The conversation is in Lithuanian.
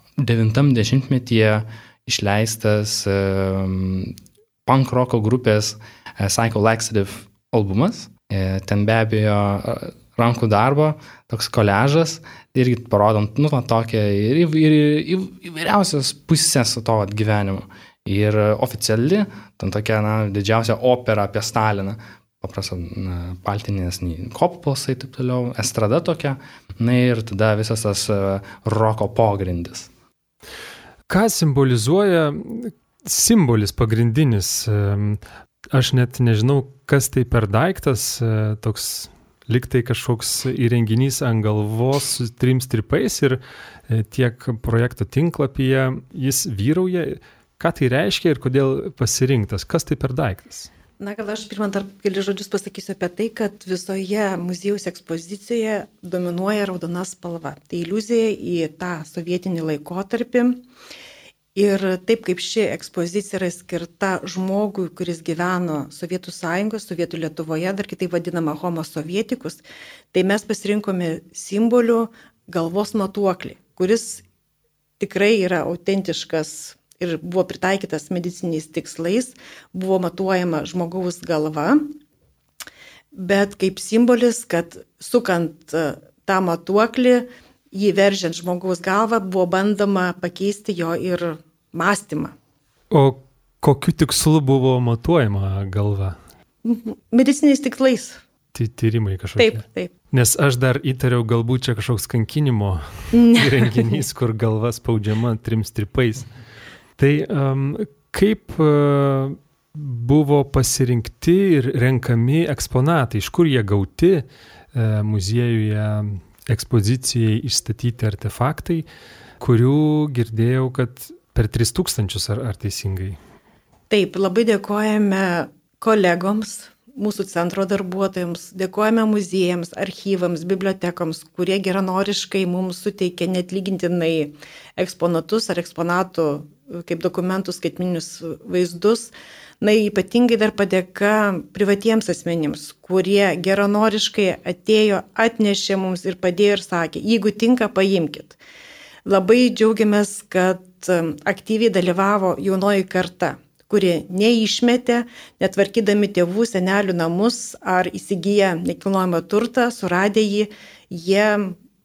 devintam dešimtmetyje išleistas e, punk roko grupės e, Psycho Laxative albumas. E, ten be abejo e, rankų darbo, toks koležas, irgi parodom, nu, va, tokią ir, ir, ir įvairiausias pusės to gyvenimo. Ir oficiali, ten tokia na, didžiausia opera apie Staliną, paprasta paltinės, ir taip toliau, estrada tokia, na ir tada visas tas e, roko pogrindis. Ką simbolizuoja simbolis pagrindinis? Aš net nežinau, kas tai per daiktas, e, toks liktai kažkoks įrenginys ant galvos su trim stripais ir e, tiek projekto tinklapyje jis vyrauja. Ką tai reiškia ir kodėl pasirinktas? Kas tai per daiktas? Na, gal aš pirmą dar keli žodžius pasakysiu apie tai, kad visoje muziejaus ekspozicijoje dominuoja raudona spalva. Tai iliuzija į tą sovietinį laikotarpį. Ir taip kaip ši ekspozicija yra skirta žmogui, kuris gyveno Sovietų sąjungos, Sovietų Lietuvoje, dar kitaip vadinama homo sovietikus, tai mes pasirinkome simbolių galvos matuoklį, kuris tikrai yra autentiškas ir buvo pritaikytas mediciniais tikslais, buvo matuojama žmogaus galva, bet kaip simbolis, kad sukant e, tą matuoklį, jį veržiant žmogaus galvą, buvo bandoma pakeisti jo ir mąstymą. O kokiu tikslu buvo matuojama galva? Mediciniais tikslais. Tai tyrimai kažkokie. Taip, taip. Nes aš dar įtariau, galbūt čia kažkoks kankinimo įrenginys, kur galva spaudžiama trim stripais. Tai um, kaip uh, buvo pasirinkti ir renkami eksponatai, iš kur jie gauti uh, muziejuje ekspozicijai išstatyti artefaktai, kurių girdėjau, kad per 3000 ar, ar teisingai? Taip, labai dėkojame kolegoms, mūsų centro darbuotojams, dėkojame muziejams, archyvams, bibliotekoms, kurie geranoriškai mums suteikia net lygintinai eksponatus ar eksponatų kaip dokumentų skaitminius vaizdus. Na, ypatingai dar padėka privatiems asmenims, kurie geranoriškai atėjo, atnešė mums ir padėjo ir sakė, jeigu tinka, paimkite. Labai džiaugiamės, kad um, aktyviai dalyvavo jaunoji karta, kuri neišmetė, netvarkydami tėvų, senelių namus ar įsigiję nekilnojamą turtą, suradę jį, jie